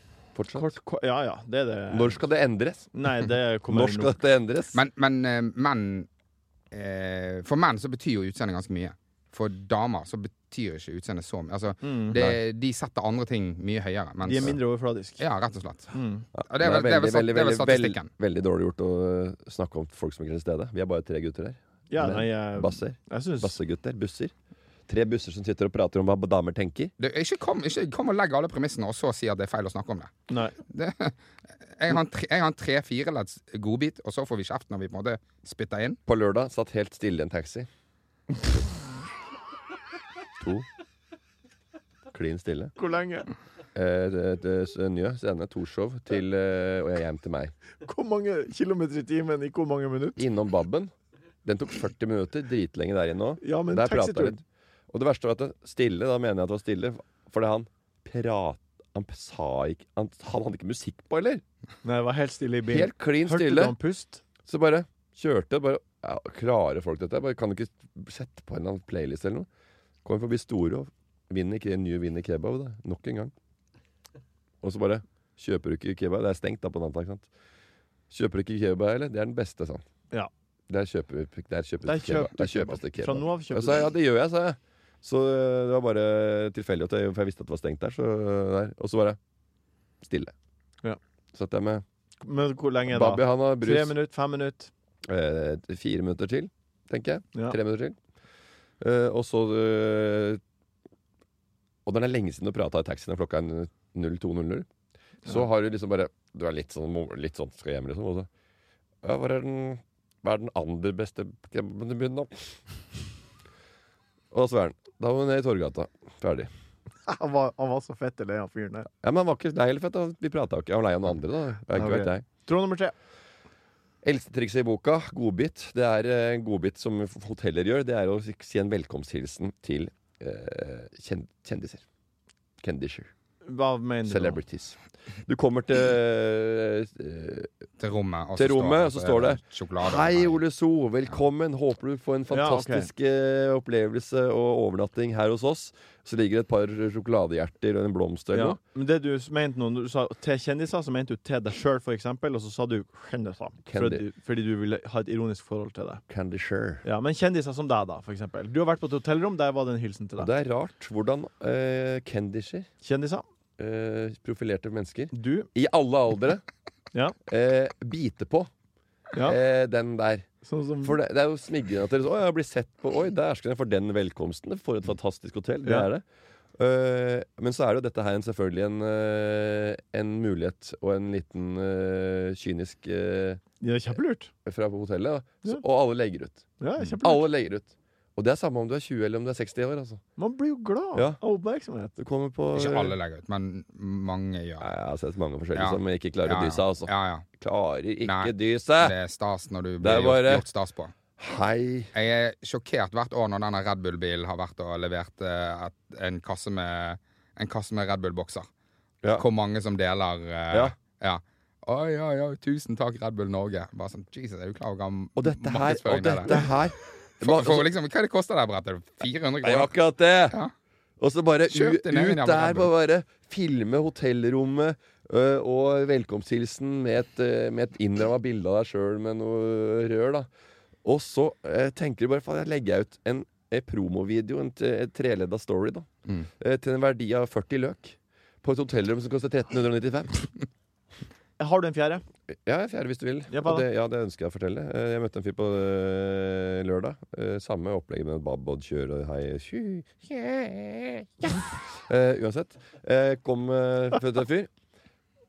Fortsatt. Kort, ko- ja, ja, det er det. Når skal det endres? Nei, det kommer Når skal dette endres? Men, men eh, menn eh, For menn så betyr jo utseendet ganske mye. For damer så betyr ikke utseendet så mye. Altså, Mm. det, de setter andre ting mye høyere. Mens, De er mindre overfladiske. Ja, rett og slett. Mm. Ja, det er vel- det er vel stat- det er vel veldig, statistikken. veldig dårlig gjort å eh, snakke om folk som ikke er til stede. Vi er bare tre gutter her. Ja, Men nei, jeg, Basser. jeg syns Bassegutter. Busser. Tre busser som sitter og prater om hva damer tenker. Det, ikke, kom, ikke kom og legg alle premissene og så si at det er feil å snakke om det. Nei. det jeg har en tre- jeg har en tre-fireledds godbit, og så får vi kjeft når vi på en måte spytter inn. På lørdag satt helt stille i en taxi. to. Klin stille. Hvor lenge? Eh, det- det- s- Njø sende Torshov til eh, og jeg hjem til meg. Hvor mange kilometer i timen i hvor mange minutter? Innom Babben. Den tok 40 minutter. Dritlenge der inne òg. Ja, men Der pratet jeg taxituren. litt. Og det verste var at det, stille, da mener jeg at det var stille, fordi han prat... Han sa ikke han, han hadde ikke musikk på, eller? Nei, det var helt stille i bilen. Helt klin Hørte stille. du han pust? Så bare kjørte bare, ja, Klarer folk dette? Bare, kan du ikke sette på en eller annen playlist eller noe? Kommer forbi Storå, vinner ke- ny vinner kebab, da. Nok en gang. Og så bare Kjøper du ikke kebab? Det er stengt da på natta, ikke sant? Kjøper du ikke kebab, eller? Det er den beste, sa han. Ja. Der kjøper vi der kjøpes Der det kjøper kebab. du Der kebab. kjøpes det Fra kebab. nå av kjøper jeg sa, du. ja, det gjør jeg, sa jeg. Så øh, det var bare tilfeldig, at jeg, for jeg visste at det var stengt der. Så, øh, der. Og så bare stille. Ja. Satt jeg med Men hvor lenge da? Babi, han har brus. Tre minutter? Fem minutter? Eh, fire minutter til, tenker jeg. Ja. Tre minutter til. Eh, og så eh, Og når det er lenge siden du prata i taxien, og klokka er 02.00, så har du liksom bare Du er litt sånn, mo- litt sånn skal hjem, liksom. Og så Ja, hva er den Hva er den andre beste kebaben i byen, da? og så er den Da var vi ned i Torgata. Ferdig. Han var, han var så fett eller han fyren der. Ja, Men han var ikke lei eller fett. da. Vi prata jo ikke. Jeg var lei av noen andre, da. Jeg, Ja, ikke ok. vet jeg. Tråd nummer tre. Eldste trikset i boka, godbit, det er eh, en godbit som hoteller gjør. Det er å si en velkomsthilsen til eh, kjen kjendiser. Kendisher. Hva mener du? nå? Celebrities. Du kommer til eh, Til rommet, og Til rommet, og så står det, eh, sjokolade. Hei, Ole So. Velkommen. Håper du får en Ja, ok. fantastisk eh, opplevelse og overnatting her hos oss. Så ligger det et par sjokoladehjerter og en blomst eller Ja. noe. Men det du mente nå, når du sa til kjendiser, så mente du til deg sjøl, for eksempel, og så sa du kjendiser. Fordi, Candy. du- fordi du ville ha et ironisk forhold til det. Candisher. Ja, Men kjendiser som deg, da, for eksempel. Du har vært på et hotellrom, der var det en hilsen til Og deg. det er rart hvordan eh, kendisher, Kjendiser. eh, profilerte mennesker, Du. i alle aldre, Ja. eh, biter på ja. eh, den der. Sånn som For det, det er jo smigrende at dere så, «Å, jeg blir sett på Oi, der skal jeg for den velkomsten. For et fantastisk hotell. Det Ja. er det. Eh, men så er det jo dette her en, selvfølgelig en, eh, en mulighet og en liten eh, kynisk eh, Det er kjempelurt. fra på hotellet. Da. Så, Ja. Og alle legger ut. Ja, det er kjempelurt. Mm. Alle legger ut. Og det er samme om du er 20 eller om du er 60 år. Altså. Man blir jo glad Ja. av oppmerksomhet. Du kommer på Ikke alle legger ut, men mange gjør. Nei, altså, Jeg har sett mange forskjellige Ja. som ikke klarer å dy seg. Altså. Ja, ja. Klarer ikke Nei. dy seg! Det er stas når du Det blir er gjort, bare- gjort stas på. Hei! Jeg er sjokkert hvert år når denne Red Bull-bilen har vært og levert eh, et, en, kasse med, en kasse med Red Bull-bokser. Ja. Hvor mange som deler eh, Ja. ja. Oi, oi, oi, tusen takk, Red Bull Norge. Bare sånn, Jesus, er du klar over hva Og dette her, markedsføring og det er? dette her For, for liksom, hva er det koster der, brettet? 400 Det er jo kroner? akkurat det! Ja. Og så bare u, Kjøp ut din egen jævla der, Red bare, Bull. bare filme hotellrommet ø, og velkomsthilsen med et, ø, med et innramma bilde av deg sjøl med noe rør, da. Og så ø, tenker du bare faen, jeg legger ut en, en promovideo, en, t- en treledda story, da. Mm. ø, til en verdi av 40 løk. På et hotellrom som koster 1395. Har du en fjerde? Ja, fjerde hvis du vil. Ja, hva og da? det, ja, det ønsker jeg å fortelle. Eh, Jeg møtte en fyr på eh, lørdag. Eh, samme opplegget med babod-kjør og hei tju, tje, ja. Eh, Uansett. Eh, kom uh, en fyr.